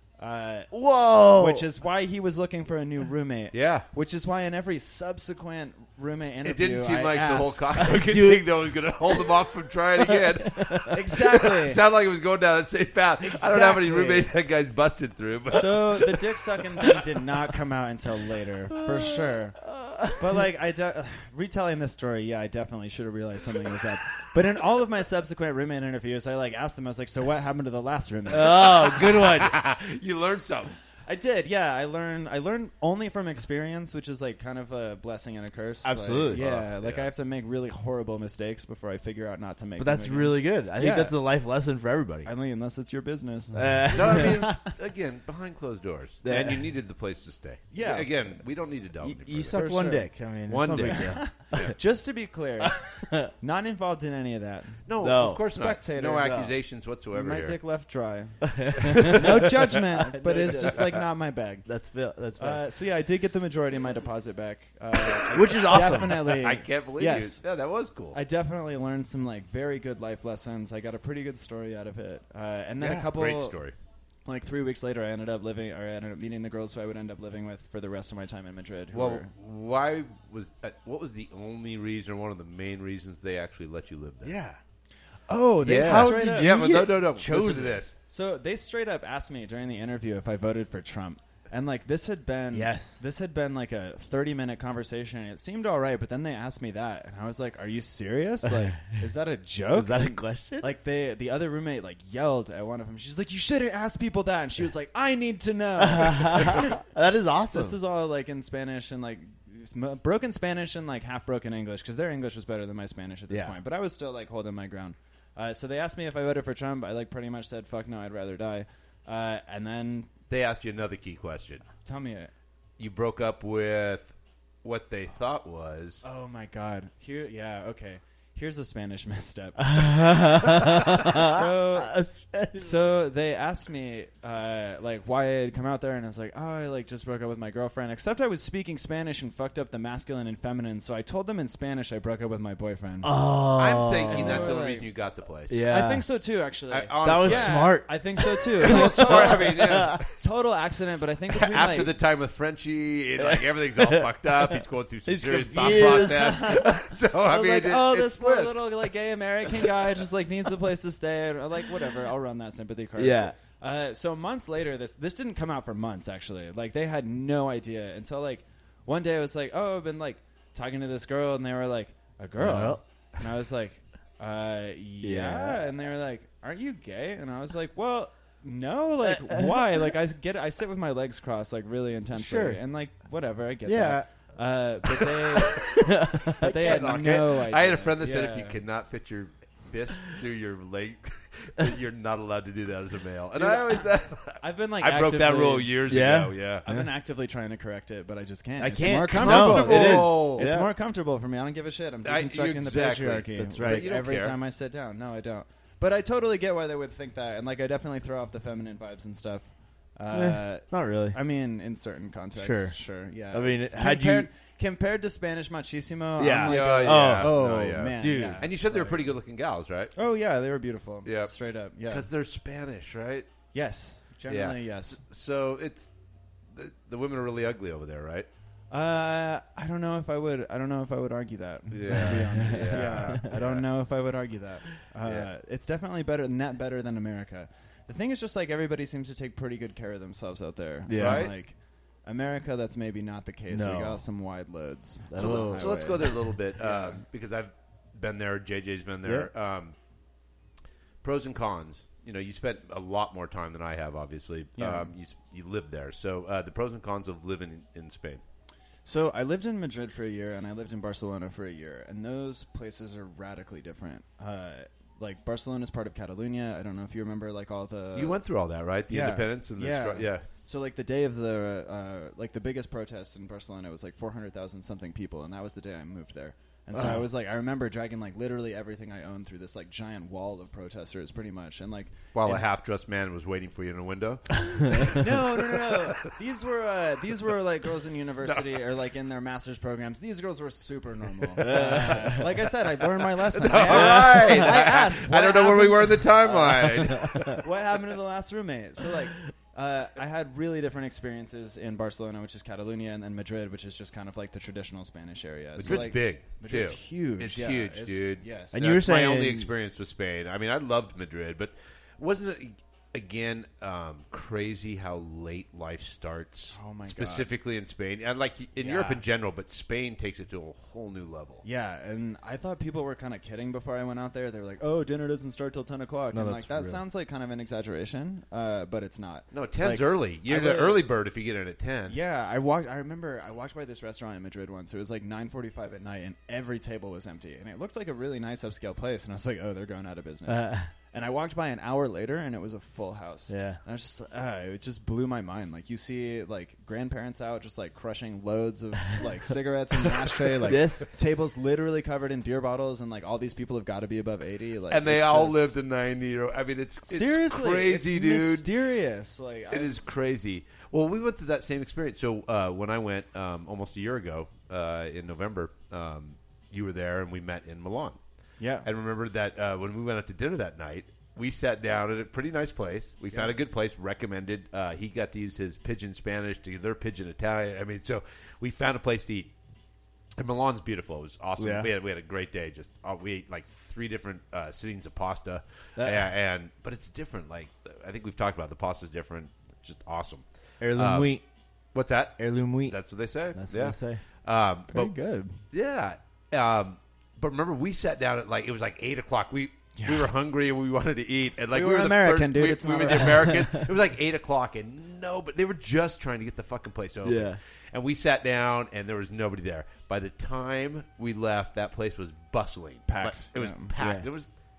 uh, Whoa. which is why he was looking for a new roommate. Yeah. Which is why in every subsequent roommate It interview, didn't seem I like the whole asked- cocksucking thing, though, was going to hold him off from trying again. exactly. it sounded like it was going down that same path. I don't know how many Exactly. roommates that guy's busted through, but so the dick sucking thing did not come out until later, for sure. But like I de- retelling this story, yeah, I definitely should have realized something was up. But in all of my subsequent roommate interviews, I like asked them, I was like, "So what happened to the last roommate?" Uh. Oh, good one. you learned something. I did, yeah. I learned. I learned only from experience, which is like kind of a blessing and a curse. Like, Absolutely. yeah. Oh, like yeah. I have to make really horrible mistakes before I figure out not to make. But them that's again. really good. I think Yeah. that's a life lesson for everybody. I mean, unless it's your business. Uh, No, I mean, again, behind closed doors. Yeah. And you needed the place to stay. Yeah. Again, we don't need to delve you, you any further. suck For one sure. dick. I mean, it's One no dick. big deal. Just to be clear, not involved in any of that. No, No. of course Spectator. not. No No. accusations whatsoever. my here. dick left dry. no judgment, but No it's just like not my bag. That's Phil. That's fine. Uh, so yeah, I did get the majority of my deposit back, uh, which is awesome. Definitely, I can't believe yes. you. Yeah, that was cool. I definitely learned some like very good life lessons. I got a pretty good story out of it, uh, and then Yeah, a couple great story. like three weeks later, I ended up living, or I ended up meeting the girls who I would end up living with for the rest of my time in Madrid. Who Well, were, why was uh, what was the only reason, or one of the main reasons they actually let you live there? yeah. oh, they yeah. straight up- yeah, but no, get no, no. Listen to chosen? this. So they straight up asked me during the interview if I voted for Trump. And like this had been Yes. this had been like a 30 minute conversation and it seemed all right, but then they asked me that and I was like, "Are you serious? Like is that a joke?" Is that a question? like they the other roommate like yelled at one of them. She's like, "You shouldn't ask people that." And she was like, "I need to know." that is awesome. this is all like in Spanish and like sm- broken Spanish and like half broken English because their English was better than my Spanish at this Yeah. point. But I was still like holding my ground. Uh, so they asked me if I voted for Trump. I like pretty much said, "Fuck no, I'd rather die." Uh, and then They asked you another key question. tell me it. You broke up with what they thought was. Oh my god. Here, yeah, okay. Here's a Spanish misstep. so so they asked me uh, like why I had come out there, and I was like, oh, I like just broke up with my girlfriend. Except I was speaking Spanish and fucked up the masculine and feminine, so I told them in Spanish I broke up with my boyfriend. oh, I'm thinking that's the only Like- reason you got the place. yeah. I think so too, actually. I, That honestly, was Yeah, smart. I think so too. that Like, was smart. I mean, yeah. total accident, but I think between, after like, the time with Frenchie, it, like everything's all fucked up. He's going through some He's serious confused. thought process. so I I was mean, like, it, oh, it this poor slips. little like gay American guy just like needs a place to stay. Or, like, whatever, I'll run that sympathy card. Yeah. Uh, so months later, this this didn't come out for months actually. Like they had no idea until like one day I was like, oh, I've been like talking to this girl, and they were like, a girl, Well. and I was like, uh, yeah. and they were like, aren't you gay? And I was like, well. No, like why? Like I get, I sit with my legs crossed, like really intensely, Sure. and like whatever, I get Yeah. that. Uh, but they, but they had Cannot get- no idea. I had a friend that said if Yeah. you cannot fit your fist through your leg, that you're not allowed to do that as a male. And Dude, I always that, I've been like I broke that actively- rule years Yeah. ago. Yeah. I've been actively trying to correct it, but I just can't. I It's can't. more No, comfortable. it is. Comfortable. It's Yeah. more comfortable for me. I don't give a shit. I'm I- deconstructing exactly. the patriarchy. That's right. Like, You don't every care. time I sit down, no, I don't. But I totally get why they would think that, and like I definitely throw off the feminine vibes and stuff. Uh, Eh, not really. I mean, in certain contexts, Sure. sure, yeah. I mean, had compared, you- compared to Spanish machismo, Yeah. I'm like, Yeah, uh, yeah. oh, No, yeah. man, Dude. yeah. And you said they were pretty good looking gals, right? oh yeah, they were beautiful. Yeah. straight up, yeah, Because they're Spanish, right? yes, generally yes. So it's the, the women are really ugly over there, right? Uh, I don't know if I would. I don't know if I would argue that. To be Yeah. honest, Yeah. yeah. I don't know if I would argue that. Uh, Yeah. It's definitely better, net better than America. The thing is, just like everybody seems to take pretty good care of themselves out there. Yeah. Right. Like America, that's maybe not the case. No. We got some wide loads. That So, Oh. let- so let's go there. there a little bit uh, because I've been there. JJ's been there. Um, pros and cons. You know, you spent a lot more time than I have. Obviously, Yeah. um, you s- you live there. So uh, the pros and cons of living in, in Spain. So I lived in Madrid for a year, and I lived in Barcelona for a year, and those places are radically different. Uh, like Barcelona is part of Catalonia. I don't know if you remember, like all the you went through all that, right? The Uh, yeah. independence and the Yeah. str- yeah. So like the day of the uh, like the biggest protest in Barcelona was like four hundred thousand something people, and that was the day I moved there. And so I was like, I remember dragging like literally everything I owned through this like giant wall of protesters, pretty much, and like While it- a half dressed man was waiting for you in a window. no, no, no, no. These were uh, these were like girls in university or like in their master's programs. These girls were super normal. Uh, like I said, I learned my lesson. I all asked- right. I asked. I don't what know where we happened- were in the timeline. what happened to the last roommate? So like, uh, I had really different experiences in Barcelona, which is Catalonia, and then Madrid, which is just kind of like the traditional Spanish area. Madrid's so, like, big. Madrid's too. huge, It's yeah. huge, It's- dude. yes. And That's you were my only saying- experience with Spain. I mean, I loved Madrid, but wasn't it again um, crazy how late life starts? Oh, my God. specifically in Spain, and like in Yeah. Europe in general, but Spain takes it to a whole new level. Yeah, and I thought people were kind of kidding before I went out there. They were like, "Oh, dinner doesn't start till ten o'clock." No, and that's like that real. sounds like kind of an exaggeration, uh, but it's not. No, ten's Like, early. You're I the really- early bird if you get in at ten. Yeah, I walked. I remember I walked by this restaurant in Madrid once. It was like nine forty-five at night, and every table was empty. And it looked like a really nice upscale place. And I was like, "Oh, they're going out of business." And I walked by an hour later, and it was a full house. Uh-huh. Uh, Yeah. and I was just, uh, it just blew my mind. Like you see, like grandparents out, just like crushing loads of like cigarettes in an ashtray, like Yes. tables literally covered in beer bottles, and like all these people have got to be above eighty. Like, and they it's all just- lived a ninety year old. I mean, it's, it's seriously crazy, it's dude. Mysterious, like I- It is crazy. Well, we went through that same experience. So uh, when I went um, almost a year ago uh, in November, um, you were there and we met in Milan. Yeah. And remember that uh, when we went out to dinner that night, we sat down at a pretty nice place. We found a good place, recommended. Uh, he got to use his pigeon Spanish to their pigeon Italian. I mean, so we found a place to eat. And Milan's beautiful. It was awesome. Yeah. We, had, we had a great day. Just uh, we ate like three different uh, sittings of pasta, That- Yeah, and but it's different. Like I think we've talked about, it. the pasta's different. Just awesome. Heirloom Uh, Um, wheat. What's that? Heirloom wheat. That's what they say. That's yeah. what they say. Um, but pretty good. yeah. Um, but remember, we sat down at like it was like eight o'clock. We we were hungry and we wanted to eat. And like We we, were the first- American, dude. We, It's we not were the right. American. It was like eight o'clock, and no, but they were just trying to get the fucking place open. Yeah. And we sat down, and there was nobody there. By the time we left, that place was bustling. Packed. But It was Yeah. packed. Yeah. It was.